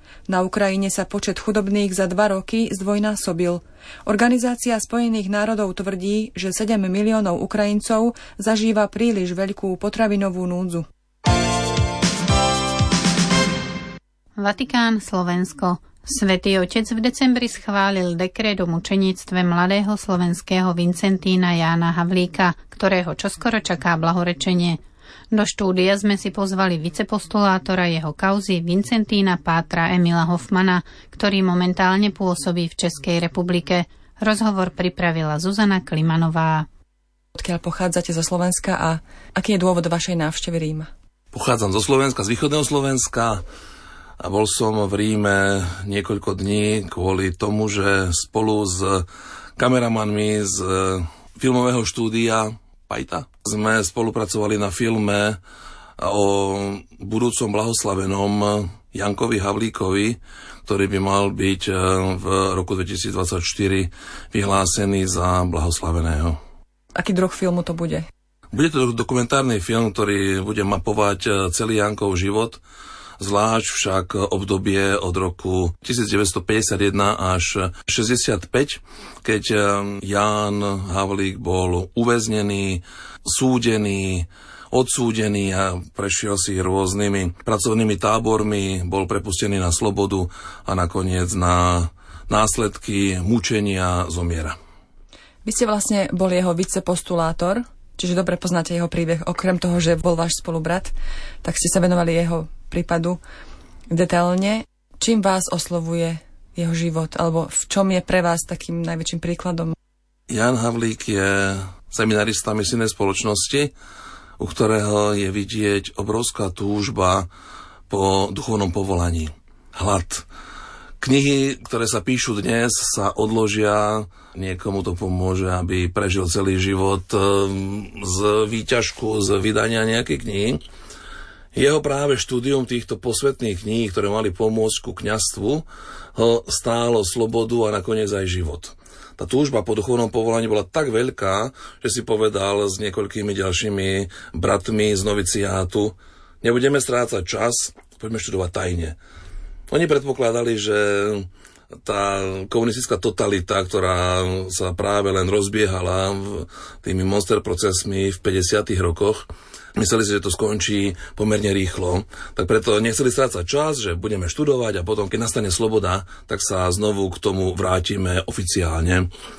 Na Ukrajine sa počet chudobných za dva roky zdvojnásobil. Organizácia Spojených národov tvrdí, že 7 miliónov Ukrajincov zažíva príliš veľkú potravinovú núdzu. Vatikán, Slovensko. Svetý otec v decembri schválil dekret o mučeníctve mladého slovenského Vincentína Jána Havlíka, ktorého čoskoro čaká blahorečenie. Do štúdia sme si pozvali vicepostulátora jeho kauzy Vincentína Pátra Emila Hoffmana, ktorý momentálne pôsobí v Českej republike. Rozhovor pripravila Zuzana Klimanová. Odkiaľ pochádzate zo Slovenska a aký je dôvod vašej návštevy Ríma? Pochádzam zo Slovenska, z východného Slovenska a bol som v Ríme niekoľko dní kvôli tomu, že spolu s kameramanmi z filmového štúdia Pajta sme spolupracovali na filme o budúcom blahoslavenom Jankovi Havlíkovi, ktorý by mal byť e, v roku 2024 vyhlásený za blahoslaveného. Aký druh filmu to bude? Bude to dokumentárny film, ktorý bude mapovať e, celý Jankov život zvlášť však obdobie od roku 1951 až 65, keď eh, Ján Havlík bol uväznený, súdený, odsúdený a prešiel si rôznymi pracovnými tábormi, bol prepustený na slobodu a nakoniec na následky mučenia zomiera. Vy ste vlastne bol jeho vicepostulátor, čiže dobre poznáte jeho príbeh. Okrem toho, že bol váš spolubrat, tak ste sa venovali jeho prípadu detailne. Čím vás oslovuje jeho život, alebo v čom je pre vás takým najväčším príkladom? Jan Havlík je seminarista misijnej spoločnosti, u ktorého je vidieť obrovská túžba po duchovnom povolaní. Hlad. Knihy, ktoré sa píšu dnes, sa odložia, niekomu to pomôže, aby prežil celý život ehm, z výťažku, z vydania nejakej knihy. Jeho práve štúdium týchto posvetných kníh, ktoré mali pomôcť ku kňastvu, ho stálo slobodu a nakoniec aj život. Tá túžba po duchovnom povolaní bola tak veľká, že si povedal s niekoľkými ďalšími bratmi z noviciátu, nebudeme strácať čas, poďme študovať tajne. Oni predpokladali, že tá komunistická totalita, ktorá sa práve len rozbiehala tými monster procesmi v 50. rokoch, Mysleli si, že to skončí pomerne rýchlo, tak preto nechceli strácať čas, že budeme študovať a potom, keď nastane sloboda, tak sa znovu k tomu vrátime oficiálne.